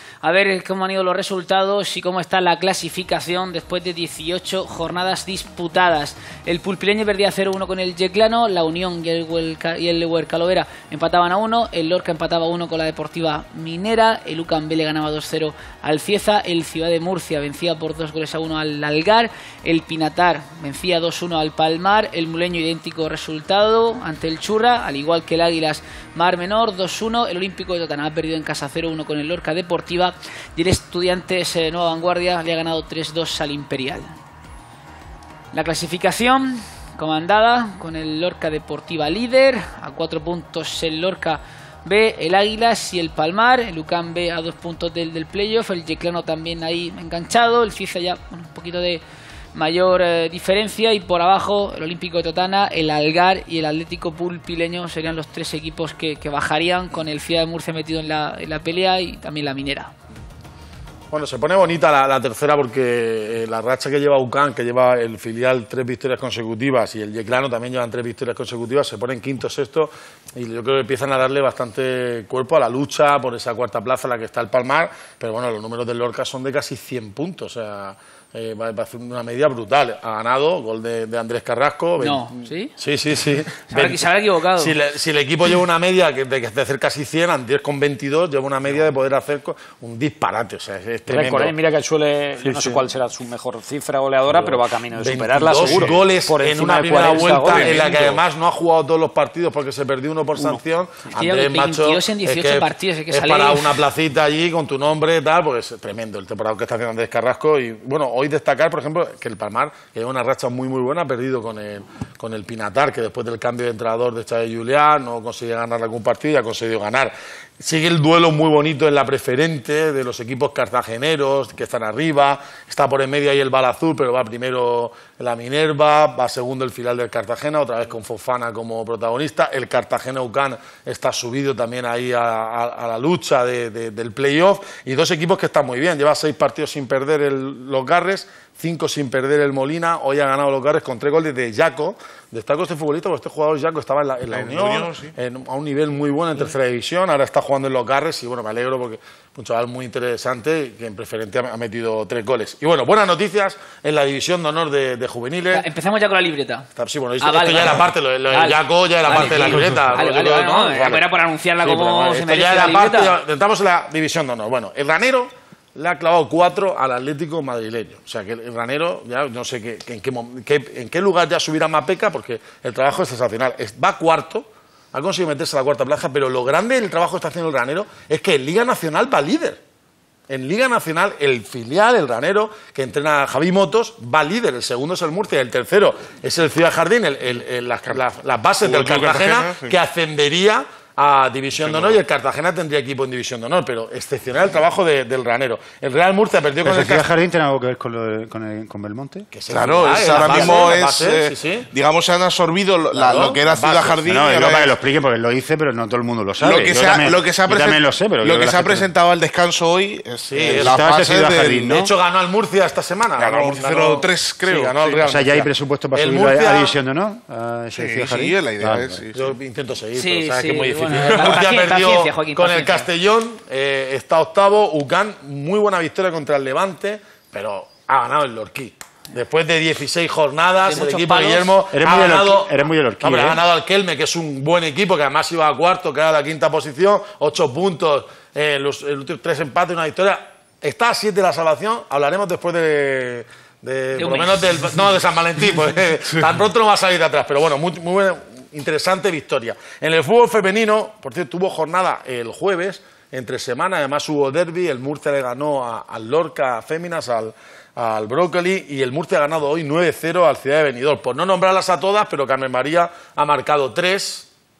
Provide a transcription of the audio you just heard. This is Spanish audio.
A ver cómo han ido los resultados y cómo está la clasificación después de 18 jornadas disputadas. El Pulpileño perdía 0-1 con el Yeclano, la Unión y el, Huelca, y Huercalovera empataban a 1, el Lorca empataba a 1 con la Deportiva Minera, el UCAM le ganaba 2-0 al Cieza, el Ciudad de Murcia vencía por 2 goles a 1 al Algar, el Pinatar vencía 2-1 al Palmar, el Muleño idéntico resultado ante el Churra, al igual que el Águilas Mar Menor 2-1, el Olímpico de Totana ha perdido en casa 0-1 con el Lorca Deportiva y el Estudiantes eh, Nueva Vanguardia le ha ganado 3-2 al Imperial. La clasificación comandada con el Lorca Deportiva líder, a cuatro puntos el Lorca B, el Águilas y el Palmar, el UCAM B a dos puntos del, del playoff, el Yeclano también ahí enganchado, el FIFA ya un poquito de mayor eh, diferencia y por abajo el Olímpico de Totana, el Algar y el Atlético Pulpileño serían los tres equipos que, que bajarían con el FIA de Murcia metido en la, en la pelea y también la minera. Bueno, se pone bonita la, tercera porque eh, la racha que lleva UCAN, que lleva el filial tres victorias consecutivas y el Yeclano también llevan tres victorias consecutivas, se pone en quinto, sexto y yo creo que empiezan a darle bastante cuerpo a la lucha por esa cuarta plaza la que está el Palmar, pero bueno, los números del Lorca son de casi 100 puntos, o sea, eh, va, va a hacer una media brutal. Ha ganado, gol de, de Andrés Carrasco. No, Vein- ¿sí? Sí, sí, sí. Se habrá- se habrá equivocado. Si, le- si el equipo lleva una media que- de, de hacer casi 100, Andrés con 22 lleva una media de poder hacer un disparate, o sea, es, es tremendo. Récord, ¿eh? Mira que suele, Sí, no sé sí. cuál será su mejor cifra goleadora, pero va camino de superarla 22 seguro. goles Por en una primera 40 vuelta goles. en la que además no ha jugado todos los partidos porque se perdió uno por sanción. que lleva 22 en 18 partidos, hay que es para una placita allí con tu nombre y tal, pues es tremendo el temporada que está haciendo Andrés Carrasco. Y bueno, hoy destacar, por ejemplo, que el Palmar, que lleva una racha muy muy buena, ha perdido con el, con el Pinatar, que después del cambio de entrenador de Chávez Julián no consigue ganar algún partido y ha conseguido ganar. Sigue el duelo muy bonito en la preferente de los equipos cartageneros que están arriba. Está por en medio ahí el Bala Azul, pero va primero la Minerva, va segundo el final del Cartagena, otra vez con Fofana como protagonista. El Cartagena Ucán está subido también ahí a, la lucha de- de- del playoff. Y dos equipos que están muy bien. Lleva seis partidos sin perder los Garres, cinco sin perder el Molina. Hoy ha ganado los Garres con tres goles de Jaco. Destaco este futbolista porque este jugador Jaco estaba en la, en la Unión, Unión, sí. en- a un nivel muy bueno en tercera división. Ahora está jugando en los Garres y bueno, me alegro porque es un chaval muy interesante que en preferente ha metido tres goles. Y bueno, buenas noticias en la división de honor de, de juveniles. Empezamos ya con la libreta. Está- Sí, bueno, esto, Ah, vale, esto ya vale. era parte, lo, de- lo de Vale. Jaco ya era Vale, parte de la libreta. Vale, Porque vale, todo- vale, no, Vale. era por anunciarla Sí, como se merece ya la parte, ya- entramos en la división de honor. Bueno, el Ranero le ha clavado cuatro al Atlético madrileño. O sea, que el Ranero, ya no sé qué, en, qué, en lugar ya subirá Mapeca, porque el trabajo es sensacional. Va cuarto, ha conseguido meterse a la cuarta plaza, pero lo grande del trabajo que está haciendo el Ranero es que en Liga Nacional va líder. En Liga Nacional, el filial, el ranero, que entrena a Javi Motos, va líder. El segundo es el Murcia, el tercero es el Ciudad Jardín, el- el- el- las, bases del Cartagena, Cartagena, sí. que ascendería a División de Honor y el Cartagena tendría equipo en División de Honor, pero excepcional el trabajo de- del ranero. El Real Murcia perdió ¿Pero con el el Ciudad Cartagena. Jardín tiene algo que ver con, lo de- con, el- con Belmonte? Claro, es, ahora mismo es. eh, Digamos, se han absorbido lo, la- Claro, lo que era Ciudad. Jardín. No, no, para que lo explique, porque lo hice, pero no todo el mundo lo sabe. lo que Yo se ha, también- lo que se ha yo presen- también lo sé, pero lo yo que la se ha gente no. presentado al descanso hoy es eh, Sí, la fase Ciudad del- Jardín, ¿no? De hecho, ganó al Murcia esta semana. Ganó al 0-3, creo. Ganó al Sí. Real O sea, ya hay Murcia. presupuesto para El subirlo a- Murcia- División de Honor. Sí, sí, la idea Vale, es. Yo intento seguir, pero sabes que es muy difícil. Bueno, el Murcia paciencia, perdió paciencia, Joaquín, con el. Castellón, eh, está octavo, Ucán, muy buena victoria contra el Levante, pero ha ganado el Lorquí. Después de 16 jornadas, De el equipo de palos. Guillermo Eres ha muy ganado, eres muy del Orquí, Hombre, ha ¿eh? ganado al Kelme, que es un buen equipo, que además iba a cuarto, que era la quinta posición, 8 puntos, eh, los, los últimos tres empates y una victoria. Está a 7 la salvación, hablaremos después de... de- De por lo menos del, no, de San Valentín, porque tan pronto no va a salir de atrás, pero bueno, muy, muy buena, interesante victoria. En el fútbol femenino, por cierto, tuvo jornada el jueves, entre semana, además hubo derby, el Murcia le ganó a- al Lorca Féminas, al, al Brócoli, y el Murcia ha ganado hoy 9-0 al Ciudad de Benidorm. Por no nombrarlas a todas, pero Carmen María ha marcado tres.